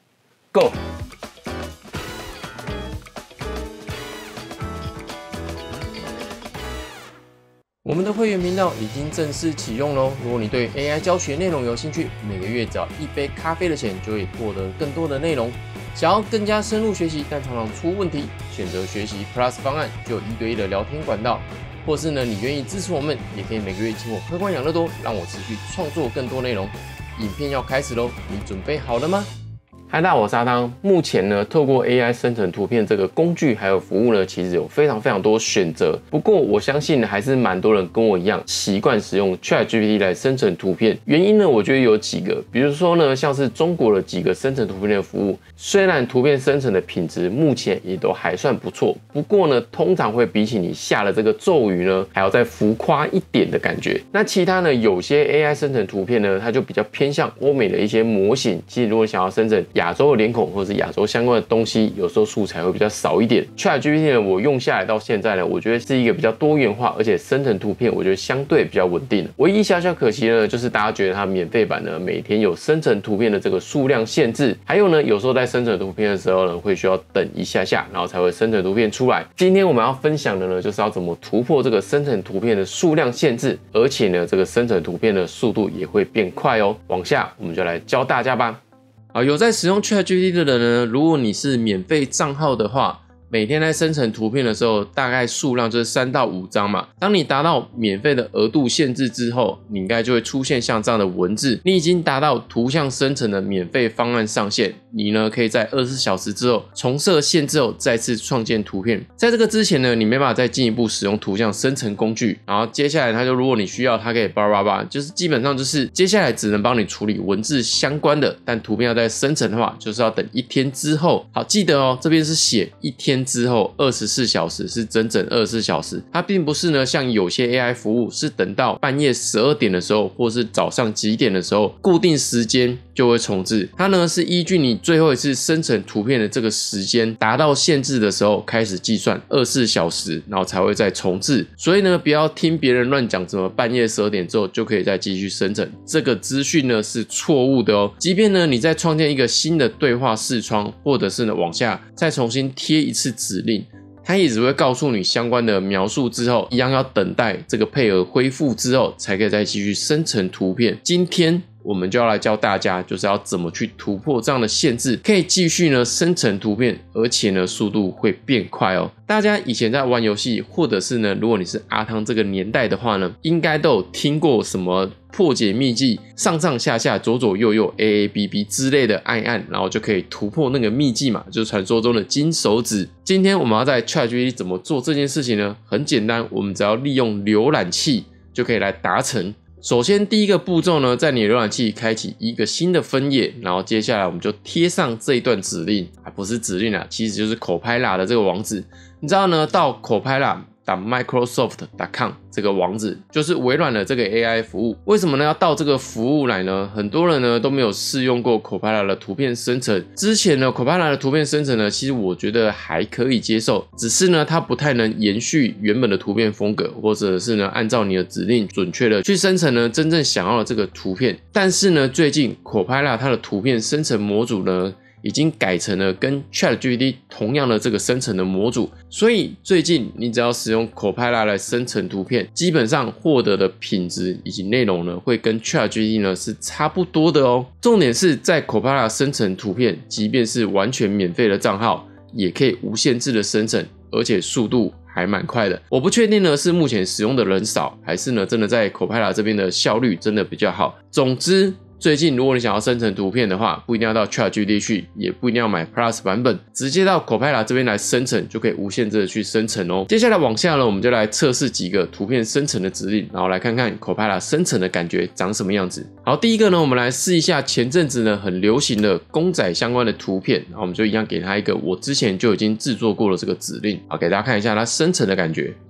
Go！我们的会员频道已经正式启用喽！如果你对 AI 教学内容有兴趣，每个月只要一杯咖啡的钱，就可以获得更多的内容。想要更加深入学习，但常常出问题，选择学习 Plus 方案，就有一对一的聊天管道，或是呢，你愿意支持我们，也可以每个月请我客官养乐多，让我持续创作更多内容。影片要开始喽，你准备好了吗？嗨，大家好，我是阿汤。目前呢，透过 AI 生成图片这个工具还有服务呢，其实有非常非常多选择。不过我相信，还是蛮多人跟我一样习惯使用 ChatGPT 来生成图片。原因呢，我觉得有几个，比如说呢，像是中国的几个生成图片的服务，虽然图片生成的品质目前也都还算不错，不过呢，通常会比起你下了这个咒语呢，还要再浮夸一点的感觉。那其他呢，有些 AI 生成图片呢，它就比较偏向欧美的一些模型。其实如果想要生成亚洲的脸孔或者是亚洲相关的东西，有时候素材会比较少一点。ChatGPT 呢，我用下来到现在呢，我觉得是一个比较多元化，而且生成图片我觉得相对比较稳定。唯一小小可惜呢，就是大家觉得它免费版呢，每天有生成图片的这个数量限制，还有呢，有时候在生成图片的时候呢，会需要等一下下，然后才会生成图片出来。今天我们要分享的呢，就是要怎么突破这个生成图片的数量限制，而且呢，这个生成图片的速度也会变快哦。往下我们就来教大家吧。啊，有在使用 ChatGPT 的人呢，如果你是免费账号的话。每天在生成图片的时候，大概数量就是三到五张嘛。当你达到免费的额度限制之后，你应该就会出现像这样的文字：你已经达到图像生成的免费方案上限。你呢，可以在二十四小时之后重设限制后再次创建图片。在这个之前呢，你没办法再进一步使用图像生成工具。然后接下来，它就如果你需要，它可以叭叭叭，就是基本上就是接下来只能帮你处理文字相关的，但图片要再生成的话，就是要等一天之后。好，记得哦，这边是写一天。之后二十四小时是整整二十四小时，它并不是呢像有些 AI 服务是等到半夜十二点的时候，或是早上几点的时候固定时间就会重置。它呢是依据你最后一次生成图片的这个时间达到限制的时候开始计算二十四小时，然后才会再重置。所以呢不要听别人乱讲，怎么半夜十二点之后就可以再继续生成，这个资讯呢是错误的哦。即便呢你再创建一个新的对话视窗，或者是呢往下再重新贴一次。指令，它也只会告诉你相关的描述之后，一样要等待这个配额恢复之后，才可以再继续生成图片。今天。我们就要来教大家，就是要怎么去突破这样的限制，可以继续呢生成图片，而且呢速度会变快哦。大家以前在玩游戏，或者是呢，如果你是阿汤这个年代的话呢，应该都有听过什么破解秘技，上上下下、左左右右、A A B B 之类的按按，然后就可以突破那个秘技嘛，就是传说中的金手指。今天我们要在 ChatGPT 怎么做这件事情呢？很简单，我们只要利用浏览器就可以来达成。首先，第一个步骤呢，在你浏览器开启一个新的分页，然后接下来我们就贴上这一段指令，啊不是指令啊，其实就是 Copilot 的这个网址。你知道呢，到 Copilot。Microsoft.com 这个网址就是微软的这个 AI 服务。为什么呢？要到这个服务来呢？很多人呢都没有试用过 Copilot 的图片生成。之前呢，Copilot 的图片生成呢，其实我觉得还可以接受，只是呢，它不太能延续原本的图片风格，或者是呢，按照你的指令准确的去生成呢真正想要的这个图片。但是呢，最近 Copilot 它的图片生成模组呢。已经改成了跟 ChatGPT 同样的这个生成的模组，所以最近你只要使用 Copilot 来生成图片，基本上获得的品质以及内容呢，会跟 ChatGPT 呢是差不多的哦。重点是在 Copilot 生成图片，即便是完全免费的账号，也可以无限制的生成，而且速度还蛮快的。我不确定呢是目前使用的人少，还是呢真的在 Copilot 这边的效率真的比较好。总之。最近，如果你想要生成图片的话，不一定要到 ChatGPT 去，也不一定要买 Plus 版本，直接到 Copilot 这边来生成，就可以无限制的去生成哦。接下来往下呢，我们就来测试几个图片生成的指令，然后来看看 Copilot 生成的感觉长什么样子。好，第一个呢，我们来试一下前阵子呢很流行的公仔相关的图片，然后我们就一样给它一个我之前就已经制作过的这个指令，好，给大家看一下它生成的感觉。